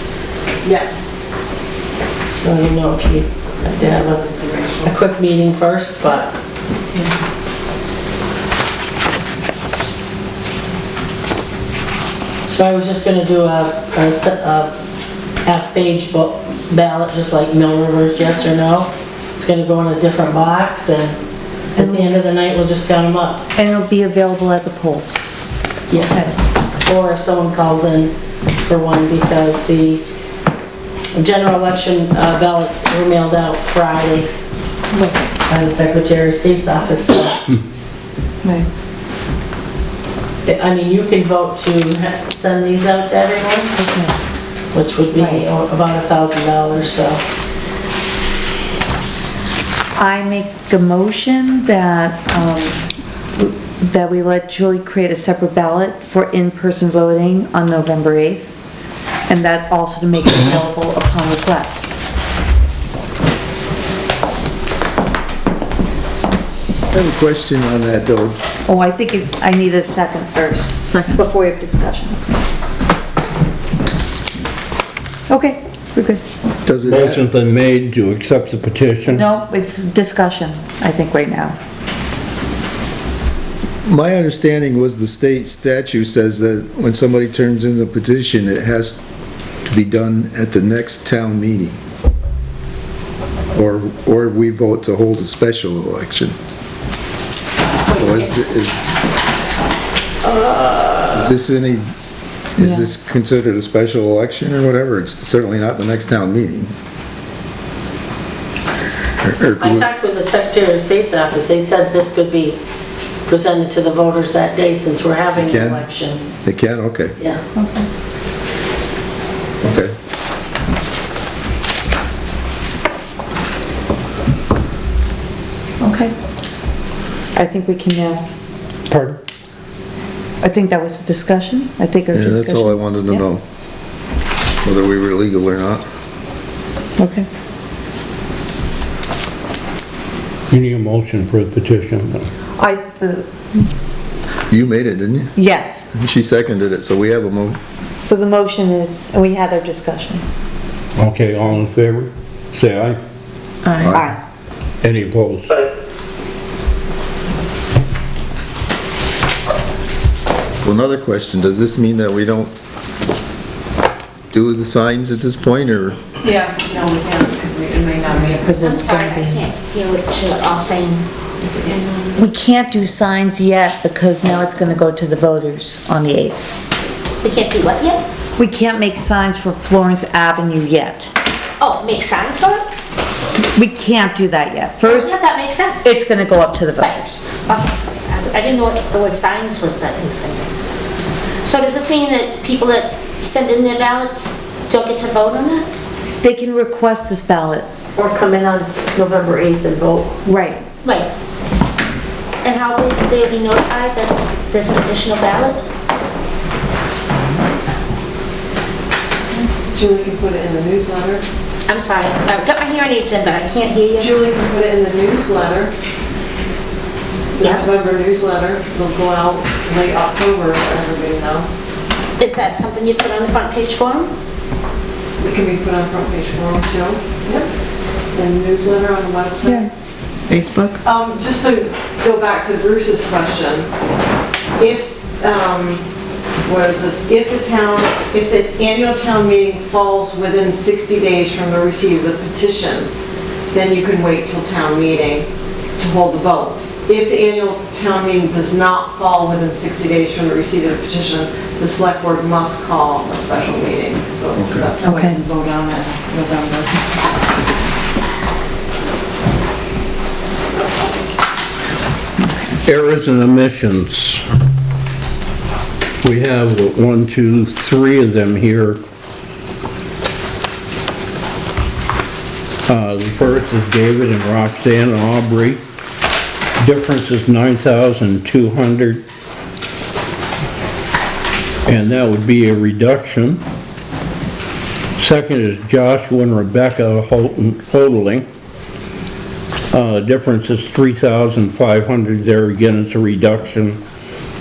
Yes. so you know if you have to have a, a quick meeting first, but So I was just gonna do a, a s- a half-page bo- ballot, just like Mill River's, yes or no. It's gonna go in a different box, and at the end of the night, we'll just count them up. And it'll be available at the polls. Yes. Or if someone calls in for one, because the general election uh, ballots were mailed out Friday by the Secretary of State's office. So, Right. I mean, you can vote to ha- send these out to everyone. Okay. which would be Right. o- about a thousand dollars, so. I make the motion that, um, that we let Julie create a separate ballot for in-person voting on November 8th, and that also to make it available upon request. I have a question on that, though. Oh, I think it- I need a second first. Second. Before we have discussion. Okay, we're good. Does it, Motion's have- been made to accept the petition. No, it's discussion, I think, right now. my understanding was the state statute says that when somebody turns in a petition, it has to be done at the next town meeting. Or, or we vote to hold a special election. So is, is, is this any, is this considered a special election or whatever? It's certainly not the next town meeting. Or- or- I talked with the Secretary of State's office, they said this could be presented to the voters that day since we're having an Again? election. They can, okay, Yeah, okay. Okay. I think we can now, Pardon? I think that was a discussion. I think it was Yeah, discussion. that's all I wanted to Yeah, know, whether we were legal or not. Okay. You need a motion for the petition. I, uh, You made it, didn't you? yes, She seconded it, so we have a mo, so the motion is, and we had our discussion. Okay, all in favor? Say aye. Aye. Any opposed? well, another question, does this mean that we don't do the signs at this point, or? Yeah, no, we can't, because we- it may not be. Because I'm it's sorry, gonna I be, can't hear what you're all saying. we can't do signs yet because now it's gonna go to the voters on the 8th. We can't do what yet? We can't make signs for Florence Avenue yet. Oh, make signs for it? We can't do that yet. First, Yeah, that makes sense. it's gonna go up to the Right, voters. okay. I- I didn't know what the word signs was that he was saying. So does this mean that people that send in their ballots don't get to vote on it? They can request this ballot. or come in on November 8th and vote. Right. Wait. And how will they be notified that there's an additional ballot? Julie can put it in the newsletter. I'm sorry, I've got my hearing aids in, but I can't hear you. Julie can put it in the newsletter, the Yeah. November newsletter. It'll go out late October, so everybody know. Is that something you put on the front page for 'em? It can be put on front page forum too. Yep. And newsletter on the website. Facebook? Um, just to go back to Bruce's question, if, um, what is this, if the town, if the annual town meeting falls within 60 days from the receipt of the petition, then you can wait till town meeting to hold the vote. If the annual town meeting does not fall within 60 days from the receipt of the petition, the select board must call a special meeting, so that's why you Okay. can vote on it in November. Errors and omissions. We have one, two, three of them here. Uh, the first is David and Roxanne Aubrey. Difference is nine thousand two hundred. And that would be a reduction. Second is Joshua and Rebecca Holton, Holding. Uh, the difference is three thousand five hundred, there again, it's a reduction.